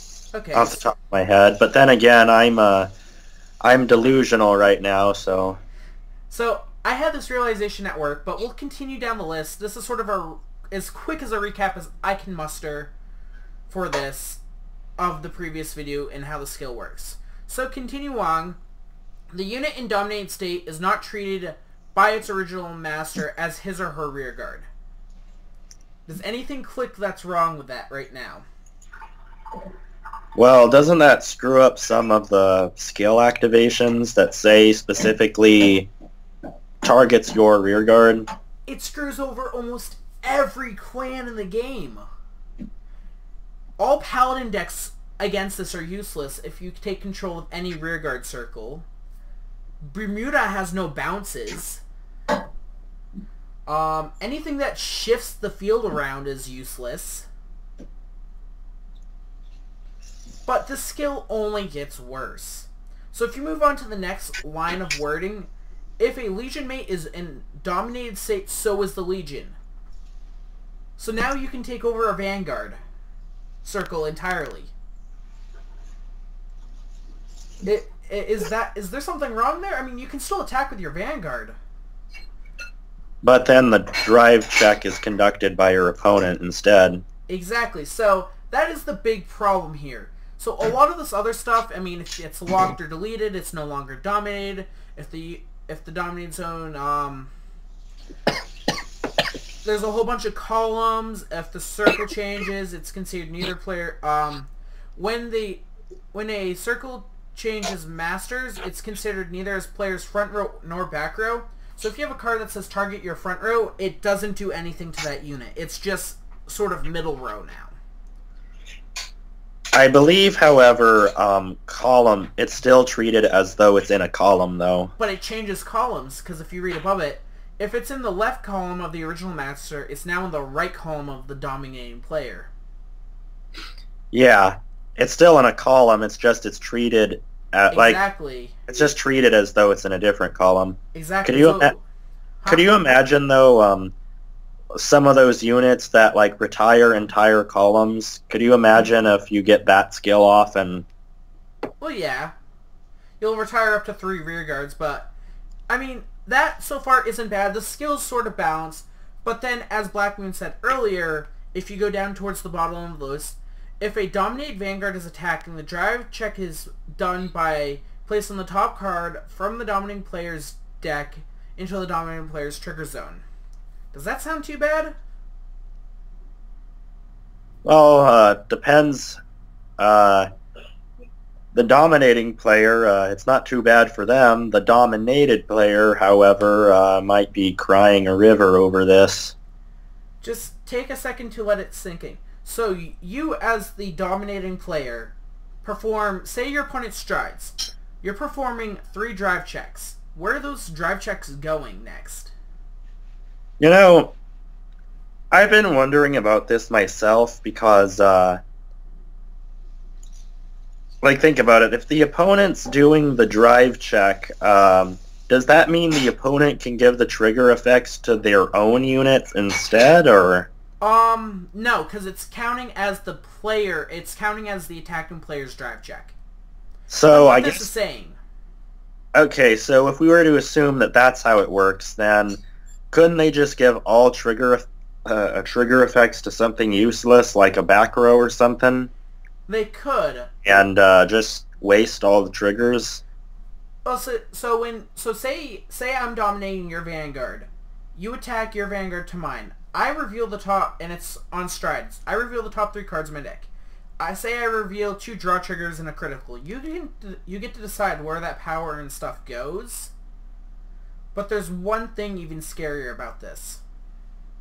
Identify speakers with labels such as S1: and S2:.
S1: Okay.
S2: off the top of my head, but then again, I'm uh, I'm delusional right now, so
S1: So I had this realization at work, but we'll continue down the list. This is sort of a as quick as a recap as I can muster for this of the previous video and how the skill works. So continue on. The unit in dominant state is not treated by its original master as his or her rear guard. Does anything click that's wrong with that right now?
S2: Well, doesn't that screw up some of the skill activations that say specifically targets your rear guard?
S1: it screws over almost every clan in the game. All paladin decks against this are useless if you take control of any rearguard circle. Bermuda has no bounces. Um, anything that shifts the field around is useless. But the skill only gets worse. So if you move on to the next line of wording, if a legion mate is in dominated state, so is the legion. So now you can take over a vanguard circle entirely. It, is that is there something wrong there? I mean, you can still attack with your vanguard.
S2: But then the drive check is conducted by your opponent instead.
S1: Exactly. So that is the big problem here. So a lot of this other stuff, I mean, if it's locked or deleted, it's no longer dominated. If the if the dominated zone, um, there's a whole bunch of columns. If the circle changes, it's considered neither player. Um, when the when a circle changes masters, it's considered neither as player's front row nor back row. So if you have a card that says target your front row, it doesn't do anything to that unit. It's just sort of middle row now.
S2: I believe, however, um, column, it's still treated as though it's in a column, though.
S1: But it changes columns, because if you read above it, if it's in the left column of the original master, it's now in the right column of the dominating player.
S2: Yeah, it's still in a column. It's just it's treated at, like it's just treated as though it's in a different column.
S1: Exactly.
S2: Could you
S1: So-
S2: ima- Could you imagine though, um, some of those units that like retire entire columns? Could you imagine if you get that skill off and
S1: Well, yeah. You'll retire up to three rear guards, but I mean that so far isn't bad. The skills sort of balance, but then as Black Moon said earlier, if you go down towards the bottom of the list, if a dominate vanguard is attacking, the drive check is done by placing the top card from the dominating player's deck into the dominating player's trigger zone. Does that sound too bad?
S2: well, uh, depends. Uh, the dominating player, uh, it's not too bad for them. The dominated player, however, uh, might be crying a river over this.
S1: Just take a second to let it sink in. So you, as the dominating player, perform, say your opponent strides. You're performing three drive checks. Where are those drive checks going next?
S2: You know, I've been wondering about this myself because, uh, like, think about it. If the opponent's doing the drive check, um, does that mean the opponent can give the trigger effects to their own units instead, or?
S1: Um, no, because it's counting as the player, it's counting as the attacking player's drive check.
S2: So I
S1: this
S2: guess
S1: the same.
S2: okay. So if we were to assume that that's how it works, then couldn't they just give all trigger uh, trigger effects to something useless like a back row or something?
S1: They could.
S2: and uh, just waste all the triggers.
S1: Oh, so, so when so say say I'm dominating your vanguard, you attack your vanguard to mine. I reveal the top, and it's on strides. I reveal the top three cards of my deck. I say I reveal two draw triggers and a critical. You can you get to decide where that power and stuff goes. But there's one thing even scarier about this.